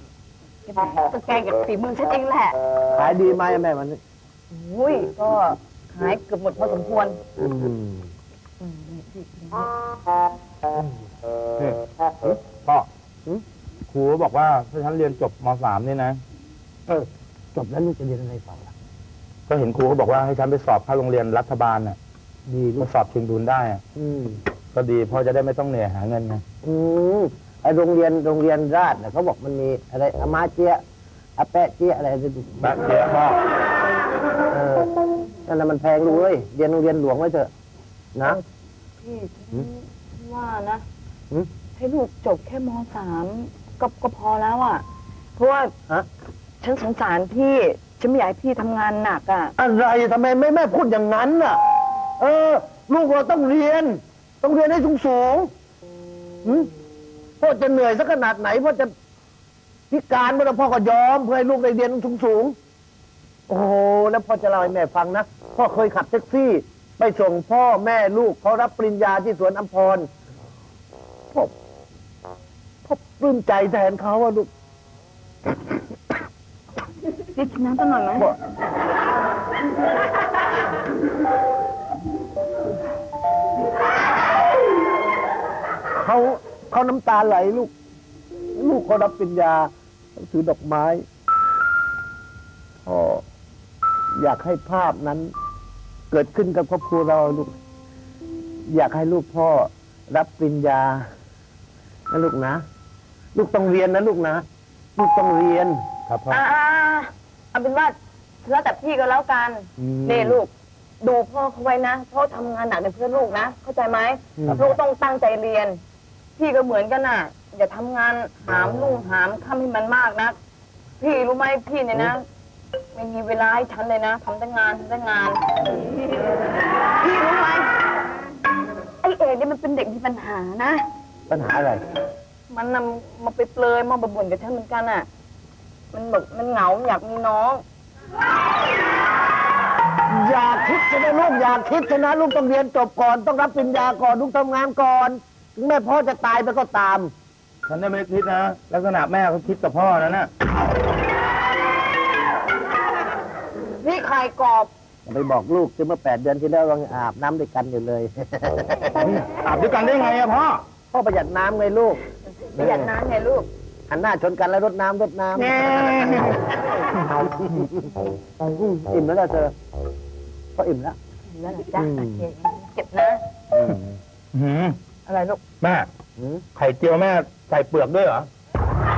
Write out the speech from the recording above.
ก็แกงกับฝีมือฉันเองแหละขายดีไหมแม่วันนี้อุ้ยก็ขายเกือบหมดพอสมควรอืมอืมนี่สินี่พ่อครูบอกว่าถ้าฉันเรียนจบมสามนี่นะเออจบแล้วลูกจะเรียนอะไรต่อล่ะ ก็เห็นครูเขาบอกว่าให้ฉันไปสอบเข้าโรงเรียนรัฐบาลน่ะดีมาสอบชิงทุนได้อะก็ดีพ่อจะได้ไม่ต้องเหนื่อยหาเงินไงอืมไอโรงเรียนโรงเรียนราชเนี่ยเขาบอกมันมีอะไรอามาเจียอาแปะเจียอะไรแม่เจ๊พ่อเออนั่นน่ะมันแพงลูกเอ้ยเรียนโรงเรียนหลวงไว้เถอะนะ พี่ฉันว่านะหืมให้ลูกจบแค่มสามก็ก็พอแล้วอะ เพราะว่าฮะ ฉันสงสารพี่ ฉันไม่อยากให้พี่ทำงานหนักอะ อะไรทำไมไม่แม่พูดอย่างนั้นน่ะ เออ ลูกเราต้องเรียน ต้องเรียนให้สูงสูงๆหืมพ่อจะเหนื่อยสักขนาดไหนพ่อจะพิการเมื่อพ่อก็ยอมเพื่อให้ลูกได้เรียนสูงสูงๆโอ้โหแล้วพ่อจะเล่าให้แม่ฟังนะพ่อเคยขับแท็กซี่ ไปส่งพ่อแม่ลูกเขารับปริญญาที่สวนอัมพรพ่อพ่อปลื้มใจแทนเขาอะลูก พี่กินน้ำต้นหน่อยไหมเขาเขาน้ำตาไหลลูก ลูกเขารับปริญญาเขาถือดอกไม้พ่ออยากให้ภาพนั้น เกิดขึ้นกับครอบครัวเราลูก อยากให้ลูกพ่อรับปริญญานะลูกนะ ลูกต้องเรียนนะลูกนะ ลูกต้องเรียน ครับพ่อ อ่า เอาเป็นว่าแล้วแต่พี่ก็แล้วกันอืม นี่ลูก ดูพ่อเขาไว้นะพ่อทำงานหนักเป็นเพื่อนลูกนะเข้าใจไหมครับลูกต้องตั้งใจเรียน พี่ก็เหมือนกันน่ะ อย่าทำงานหามลุ่งหามค่ำให้มันมากนะพี่รู้ไหมพี่เนี่ยนะไม่มีเวลาให้ฉันเลยนะทำแต่งานทำแต่งานพี่รู้ไหมไอเอกเนี่ยมันเป็นเด็กมีปัญหานะ ปัญหาอะไร มันนำมาไปเปลยมาบ่นกับฉันเหมือนกันอะ มันแบบมันเหงาอยากมีน้อง อย่าคิดชนะลูกอย่าคิดชนะลูกต้องเรียนจบก่อน ต้องรับปริญญาก่อนลูกทำงานก่อน ถึงแม่พ่อจะตายไปก็ตาม ฉันได้ไม่ได้คิดนะ ลักษณะแม่เขาคิดกับพ่อนั่นน่ะพี่ไข่กรอบไปบอกลูกที่เมื่อแปดเดือนที่แล้วเรายังอาบน้ำด้วยกันอยู่เลย อาบด้วยกันได้ไงอะพ่อ พ่อประหยัดน้ำไงลูก ประหยัดน้ำไงลูก หันหน้าชนกันแล้วรดน้ำรดน้ำแน่อืมอิ่มแล้วล่ะเธอก็อิ่มแล้วนั่นแหละจ้ะอืมโอเคเก็บนะหืมอะไรลูกแม่อืมไข่เจียวแม่ใส่เปลือกด้วยเหรอ